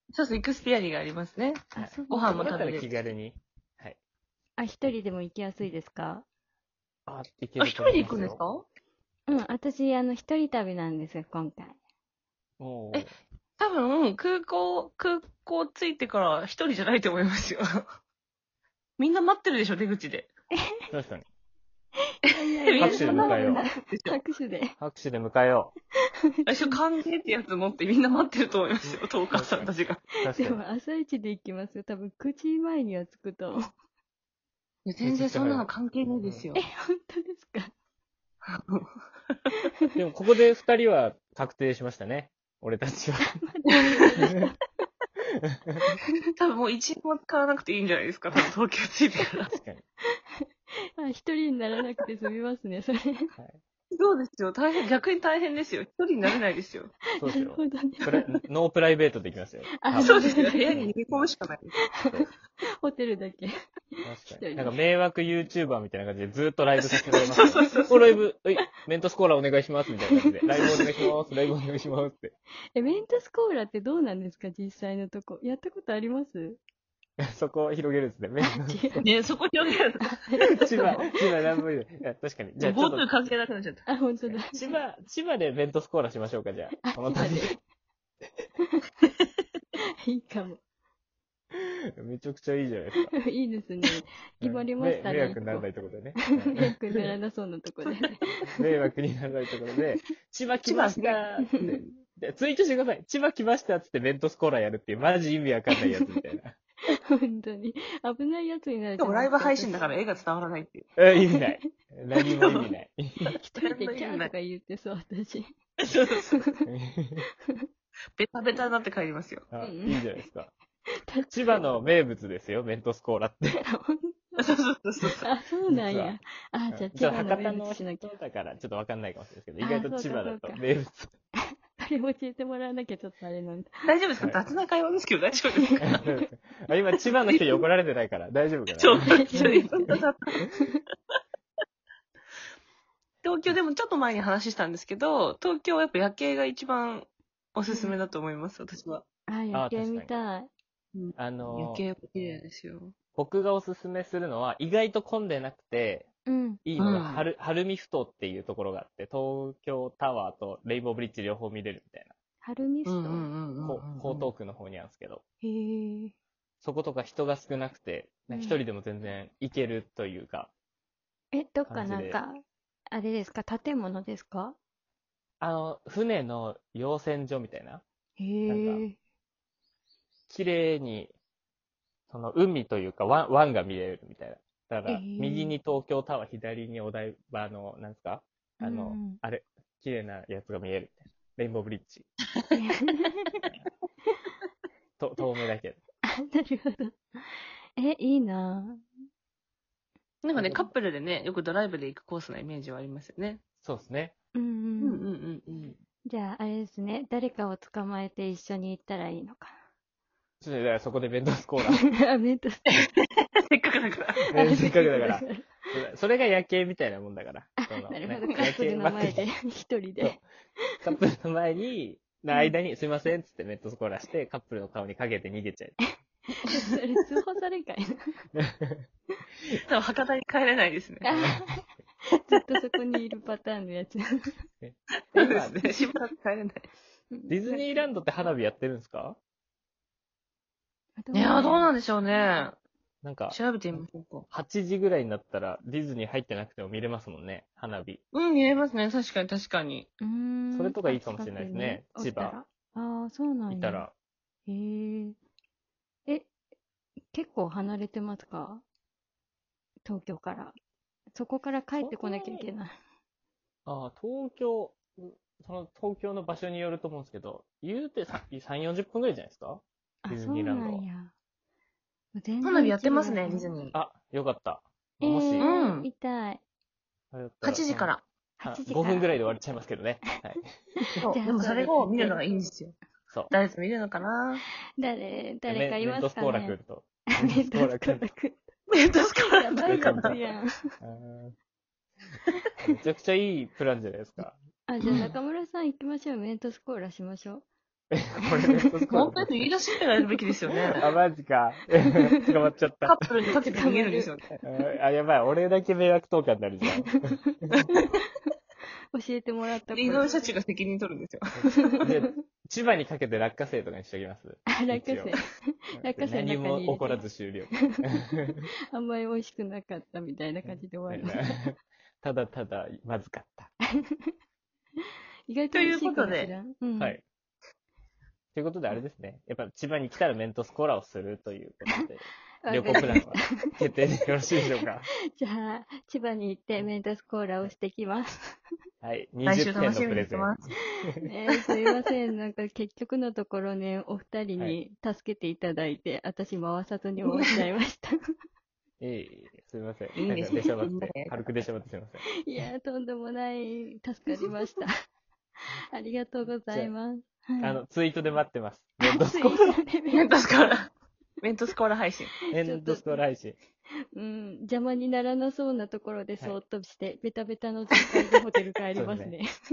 そうそう、イクスピアリがありますね。あそうご飯もだ食ったべれらる気軽に。はい。あ、一人でも行きやすいですかあ、行けあ、る一人と思でい行くまんですかうん、私、あの、一人旅なんですよ、今回。もえ多分、空港、空港着いてから一人じゃないと思いますよ。 みんな待ってるでしょ、出口で。う、そうですよね。 みんな拍手で迎えよう。拍手で。拍手で迎えよ私、歓迎ってやつ持ってみんな待ってると思いますよ、トーカーさんたちが。う。確でかに。も、朝一で行きますよ。多分、9時前には着く と思う。全然そんなの関係ないですよ。本当ですかでも、ここで二人は確定しましたね。俺たちは。多分もう一円も使わなくていいんじゃないですか、多分東京着いてから。確かに。あ、一人にならなくて済みますね、それ。そうですよ、大変、逆に大変ですよ。一人になれないですよ。そうでなするよ。ほどね。プラノープライベートで行きますよ。あそうですよ、部屋に逃げ込むしかない。ホテルだけ。確一か人に。なんか迷惑 YouTuber みたいな感じでずーっとライブさせてもらいまそうす。そうそうここライブ、はい、メントスコーラお願いしますみたいな感じで。ライブお願いします、ライブお願いしますって。え、メントスコーラってどうなんですか、実際のとこ。やったことありますそこを広げるんですね。メント違う。 ねそこ広げると、 千葉、千葉何もいいや確かに。じゃあちょっ GoTo と、関係なくなっちゃった。あ、本当だ。千葉、千葉でメントスコーラしましょうか、じゃあ。この旅。いいかも。 めちゃくちゃいいじゃないです か。いいですね。決まりましたね。迷惑にならないところでね。迷惑にならなそうなとこ で。迷惑にならないところで、 千葉来ましたーって。でツイートしてください。千葉来ましたっつってメントスコーラやるっていう、マジ意味わかんないやつみたいな。 本当に。危ないやつになるでもライブ配信だから絵が伝わらないっていう。え、意味ない。何も意 味ない。 一人でキャーとか言ってそう、 私。ベタベタになって帰りますよ。あういんいんじゃないですか。千葉の名物ですよ、メントスコーラって。そうそうそうそう。あ、そうなんや。あ、じゃあち千ょっと葉の博多名の物し人なきゃ。だから、ちょっとわかんないかもしれないですけど、あー意外と千葉だそうかそうとか名物。あれ教えてもらわなきゃちょっとあれなんだ。大丈夫ですか雑な会話ですけど大丈夫ですか あ今、千葉の人に怒られてないから、大丈夫かな。ちょ、ちょ、いろんな雑な東京でもちょっと前に話したんですけど、東京はやっぱ夜景が一番おすすめだと思います、私は。あ、夜景みたい。あの夜、景綺麗ですよ。僕がおすすめするのは、意外と混んでなくて、うん。いいのが、うんはる、はるみふ頭っていうところがあって、東京タワーとレインボーブリッジ両方見れるみたい春ミスト。うな、こう江東東区の方にあるんですけど、へえ。そことか人が少なくて、うん一人でも全然行けるというか、え、どっかな感んじでか、あれですか、建物ですかあの、船の養船所みたいな、へなんえ。綺麗に、その海というか湾、湾が見れるみたいな。だかへら、ー右に東京タワー、左にお台場の、なんですかあの、うんあれ、綺麗なやつが見えるみたいな。レインボーブリッジ。と、遠目だけど。 あなるほど。え、いいなぁ。なんかね、カップルでね、よくドライブで行くコースなイメージはありますよね。そうですね。うんうんうん。うんうんうん。じゃあ、あれですね。誰かを捕まえて一緒に行ったらいいのかちょっと、だからそこで弁当スコーラ。な。あ、メントスせっかくだか ら。ねせっかくだから。それが夜景みたいなもんだから。そのなるほど。ねカップルの前で夜景祭り、一人で。カップルの前に、な間に、すいませんっつってメントスコーラして、カップルの顔にかけて逃げちゃう。 それ通報されんかい多分博多に帰れないですね。な。ずっとそこにいるパターンのやつ。そ うですね。 しばらく帰れない。ディズニーランドって花火やってるんですかドいやー、どうなんでしょうね。なんか、調べてみましょうか。 8時ぐらいになったら、ディズニー入ってなくても見れますもんね、花火。うん、見えますね。確かに確かに。うーんそれとかいいかもしれないですね近くに千葉おったらああ、そうなんやいたら。へえ。え、結構離れてますか東京から。そこから帰ってこなきゃいけない。ああ、東京、んその東京の場所によると思うんですけど、言うてさ3、40分ぐらいじゃないですかあ、ディズそうニーなランドんや。全然花火やってますね、違うディズニー。あ、よかった。えもし、ー、うん行きたい。あれだった8時か。ら。あ8時から。 5分ぐらいで終わっちゃいますけ どね。はい。そうじゃあでもそれを見るのがいいんですよ。そう。誰と見るのかな 誰、誰かいますかメねメントス コーラ君と。ネットスコーラ君。メントスコラ誰かな熱いやんうんめちゃくちゃいいプランじゃないで すか。あ、じゃあ中村さん行きましょう。メントスコーラしましょう。これメントスコーラ本当に逃げ出してからやるべきですよね。あ、マ ジか。 捕まっちゃっ カた。ップルにかけて逃げるんですよね。うんあ、やばい。俺だけ迷惑投下になるじゃん。教えてもらったリードル社長が責任取るんですよ。で千葉にかけて落花生とかにしときます。あ、落花一生。落花生の中に入れ何ても起こらず終了。あんまり美味しくなかったみたいな感じで終わります。 ただただ、まずかった。意外と美味しいかもしれん。うんはい。。ということで、あれですね。やっぱ千葉に来たらメントスコーラをするということで、わかり旅ました行プランは決定でよろしいでしょうか。じゃあ、千葉に行ってメンタスコーラをしてきます。はい。来週20点楽のしみプレにしゼて ンます。ねえ、すいません。なんか結局のところね、お二人はに助けていただいて、私回さずに終わっちゃいま した。ト。いえいえ、すみません。いいんですなんか出しゃばっみんなでて、軽く出しゃばってすみません。いや、とんでもない。助かりま した。ありがとうございます。あの、ツイートで待ってます。メンはドい、スツイコッーラ。ターでメメン ンタトスコーラ。メントスコーラ配信。メンドスコーラ配信。うん、邪魔にならなそうなところではいそーっとして、ベタベタの状態でホテル帰りますね。